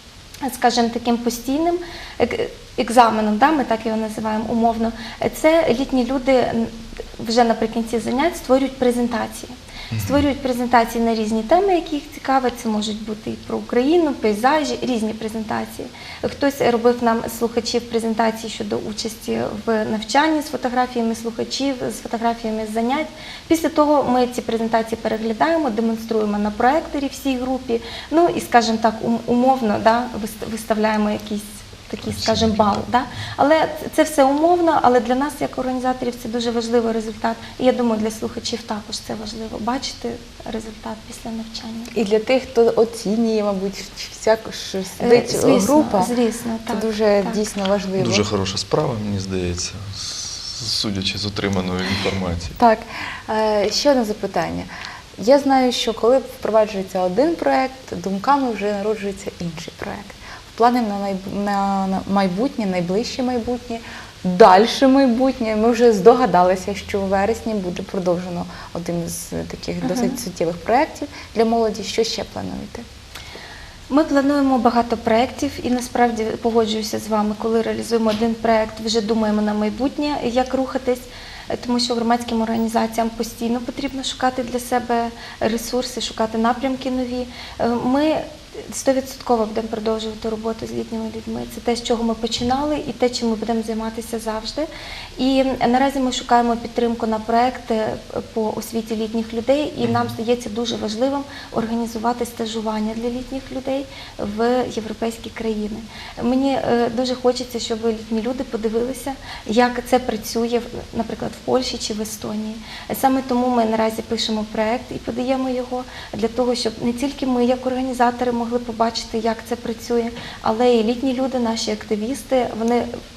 скажімо, таким постійним екзаменом, да, ми так його називаємо умовно. Це літні люди вже наприкінці занять створюють презентації. Створюють презентації на різні теми, які їх цікавять. Це можуть бути і про Україну, пейзажі, різні презентації. Хтось робив нам слухачів презентації щодо участі в навчанні з фотографіями слухачів, з фотографіями занять. Після того ми ці презентації переглядаємо, демонструємо на проекторі всій групі. Ну і, скажімо так, умовно да, виставляємо якісь такий, скажімо, бал. Да? Але це все умовно, але для нас, як організаторів, це дуже важливий результат. І я думаю, для слухачів також це важливо бачити результат після навчання. І для тих, хто оцінює, мабуть, всяк що Е, сидить звісно, група. звісно, Це дуже так. дійсно важливо. Дуже хороша справа, мені здається, судячи з отриманої інформації. Так, е, ще одне запитання. Я знаю, що коли впроваджується один проект, думками вже народжується інший проект. Плани на, майбутнє, найближче майбутнє, дальше майбутнє. Ми вже здогадалися, що у вересні буде продовжено один з таких досить суттєвих проєктів для молоді. Що ще плануєте? Ми плануємо багато проєктів і насправді погоджуюся з вами, коли реалізуємо один проєкт, вже думаємо на майбутнє, як рухатись, тому що громадським організаціям постійно потрібно шукати для себе ресурси, шукати напрямки нові. Е, Ми стовідсотково будемо продовжувати роботу з літніми людьми. Це те, з чого ми починали, і те, чим ми будемо займатися завжди. І наразі ми шукаємо підтримку на проекти по освіті літніх людей, і нам здається дуже важливим організувати стажування для літніх людей в європейські країни. Мені е, дуже хочеться, щоб літні люди подивилися, як це працює, наприклад, в Польщі чи в Естонії. Саме тому ми наразі пишемо проект і подаємо його для того, щоб не тільки ми, як організатори, могли побачити, як це працює, але і літні люди, наші активісти, вони